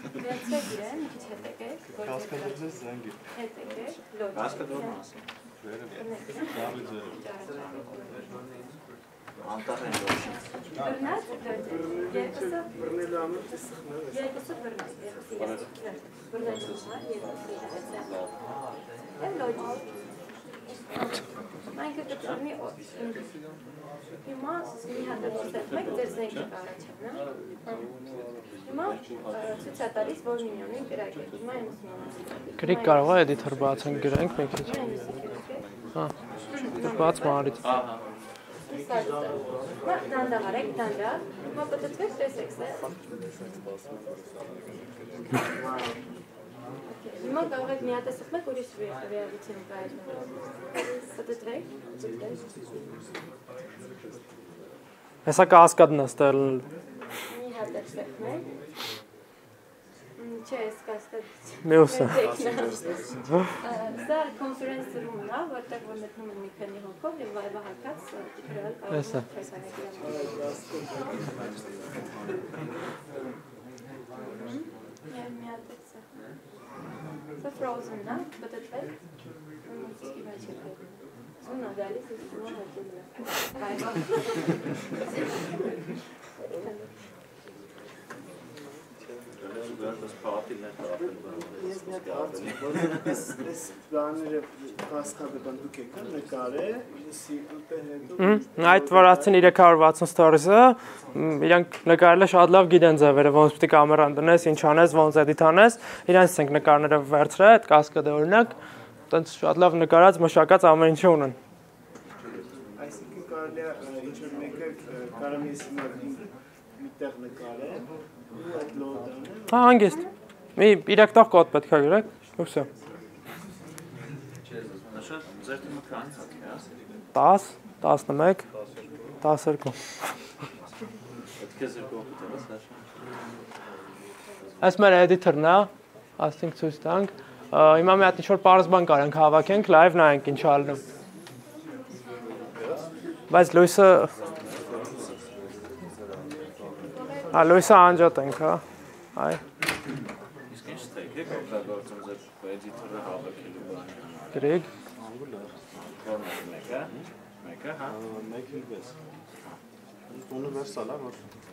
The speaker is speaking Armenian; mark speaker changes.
Speaker 1: Վերցրեք իրեն, մի քիչ հետ եկեք։ Կասկադը զանգի։ Հետ եկեք, լոջ։
Speaker 2: Կասկը դուրս Անտառեն դուրս։
Speaker 1: Բռնած Երկուսը բռնելու ամենը սխմել։ Երկուսը բռնած, երկուսը։ Բռնած համար երկուսը։ Էլ լոջ։ Մենք դեռ մի Հիմա մի հատ դուրս մեկ կարաչան, հա։ Հիմա ցույց է տալիս, որ մինյոնին կրակ է։ Հիմա եմ ասում։
Speaker 3: Գրիկ կարող է էդիտոր բացենք գրենք մի քիչ։ Հա։ Բաց մարից։
Speaker 2: Ահա։
Speaker 1: Հիմա դանդաղ արեք, դանդաղ։ Հիմա պատտվեք, տեսեք սա։ Հիմա կարող եք միատեսել մեկ ուրիշ ռեալիթիան կայացնել։ Պատտվեք, պատտվեք։
Speaker 3: Հեսա կասկադն է ստել։
Speaker 1: Մի հատ եք մեկ։ Չէ, ես կասկած։
Speaker 3: Մյուսը։
Speaker 1: Սա կոնֆերենս ռումն է, որտեղ որ մտնում են մի քանի հոգով եւ վայվա հակած գրել կարող
Speaker 3: Էսա։
Speaker 1: Եվ մի հատ էսա։ Սա frozen-ն է, բդտվել։ Ոնց մեջ է։ Սունա գալիս է սունա հատում։ Վայվա։
Speaker 2: Վերջս պարտիներ
Speaker 4: Ես հատ հարց ունեմ, որ այս այս բաները կասկադը դուք եք նկարել, իսի ուտե հետո
Speaker 3: Հմ, Այդ որ ասեն 360 stories-ը, իրանք նկարելը շատ լավ գիտեն ձևերը, ոնց է կամերան դնես, ինչ անես, ոնց էդիտ անես։ Իրանց ենք նկարները վերցրել, այդ կասկադը օրինակ, տենց շատ լավ նկարած, մշակած ամեն ինչ ունեն։
Speaker 4: այսինքն կարելի է ինչ որ մեկը կարող ես հիմա միտեղ նկարել ու այդ լոդանը
Speaker 3: Հա, հանգիստ։ Մի 3 տող կոդ պետք է գրեք, ու վсё։
Speaker 2: ձեր թիմը քանի հատ է, հա։
Speaker 3: 10, 11, 12։
Speaker 2: Պետք է կողմը դրած նշա։
Speaker 3: Այս մեր էդիտորն է, ասենք ցույց տանք։ Հիմա մի հատ ինչ որ parse բան կարանք հավաքենք, live նայենք ինչ ալնում։ Բայց լույսը Հա, լույսը անջատ ենք, հա։ Այ։
Speaker 2: Իսկ ինչ ստեյք եք օգտագործում ձեր էդիտորը հավաքելու բանի համար։
Speaker 3: Գրեգ։
Speaker 2: Որն է մեկը։ Մեկը, հա։
Speaker 5: Մեկ ինվես։ Ունիվերսալ է, որ